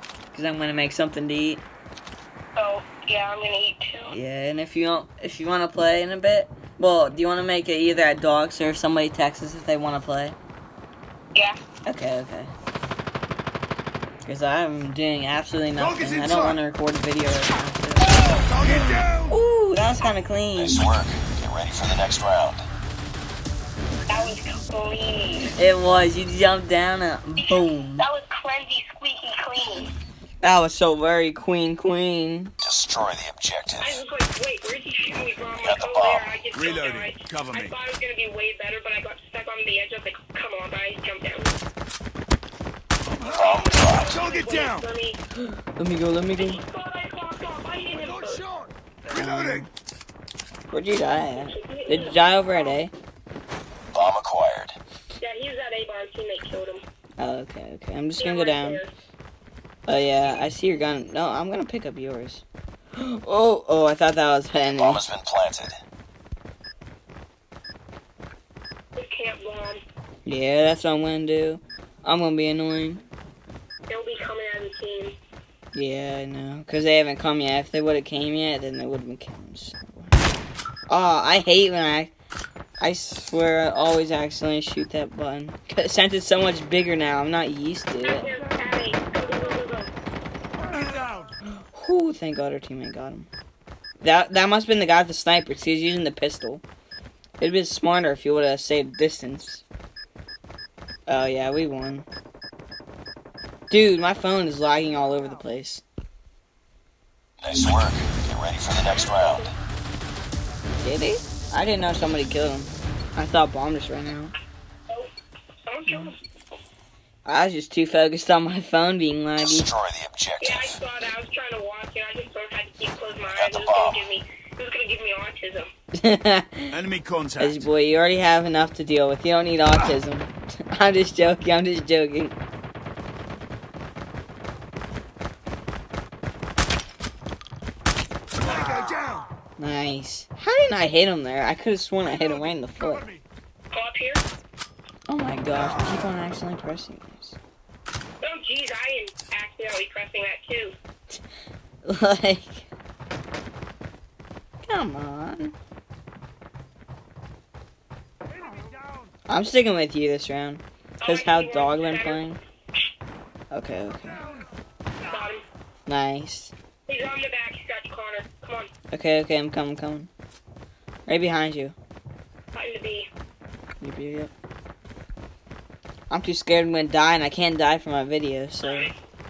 Because I'm gonna make something to eat. Oh, yeah, I'm gonna eat too. Yeah, and if you don't, if you want to play in a bit, well, do you want to make it either at Dogs or somebody text us if they want to play? Yeah. Okay, okay. Because I'm doing absolutely nothing. I don't want to record a video right now. too. Target down. Ooh, that was kind of clean. Nice work. Get ready for the next round. That was clean. It was. You jumped down and boom. That was cleansy, squeaky clean. That was so very queen, queen. Destroy the objective. I was like, wait, looking at the bomb. Reloading. Cover me. I thought it was gonna be way better, but I got stuck on the edge. I was like, come on, guys, jump down. Oh! dropped. Don't get down. Let me, go. Let me go. I thought I popped off. I hit him. Short. Reloading. Where'd you die at? Did you die over at A? Bomb acquired. Yeah, he was at A bar. Teammate killed him. Oh, okay, okay. I'm just gonna go down. Oh, yeah, I see your gun. No, I'm gonna pick up yours. Oh, oh, I thought that was an. Bomb has been planted. This camp bomb. Yeah, that's what I'm gonna do. I'm gonna be annoying. They'll be coming as a team. Yeah, I know. Because they haven't come yet. If they would have came yet, then they would have been killing. So. Oh, ah, I hate when I. I swear I always accidentally shoot that button. 'Cause Since it's so much bigger now, I'm not used to it. There's at A. Go, go, go, go, go. Get down. Whew, thank God our teammate got him. That that must have been the guy with the sniper, 'cause he was using the pistol. It'd been smarter if you would have saved distance. Oh yeah, we won. Dude, my phone is lagging all over the place. Nice work. Get ready for the next round. Did he? I didn't know somebody killed him. I thought bomb us right now. Someone. I was just too focused on my phone being laggy. Destroy the objective. Yeah, I objective. saw that. I was trying to watch it. I just sort of had to keep closing my eyes. Got the It was bomb. gonna give me. It was gonna give me autism. Enemy As contact. boy, you already have enough to deal with. You don't need autism. I'm just joking. I'm just joking. Nice. How didn't I hit him there? I could have sworn I hit him right in the foot. Cover me. Go up here. Oh my gosh, I keep on accidentally pressing this. Oh, jeez, I am accidentally pressing that too. Like, come on. I'm sticking with you this round. Because how I see one dog been playing. Okay, okay. Nice. He's on the back. He's got you, Connor. Come on. Okay, okay, I'm coming, coming. Right behind you. Yep. I'm too scared I'm gonna die, and I can't die for my video, so.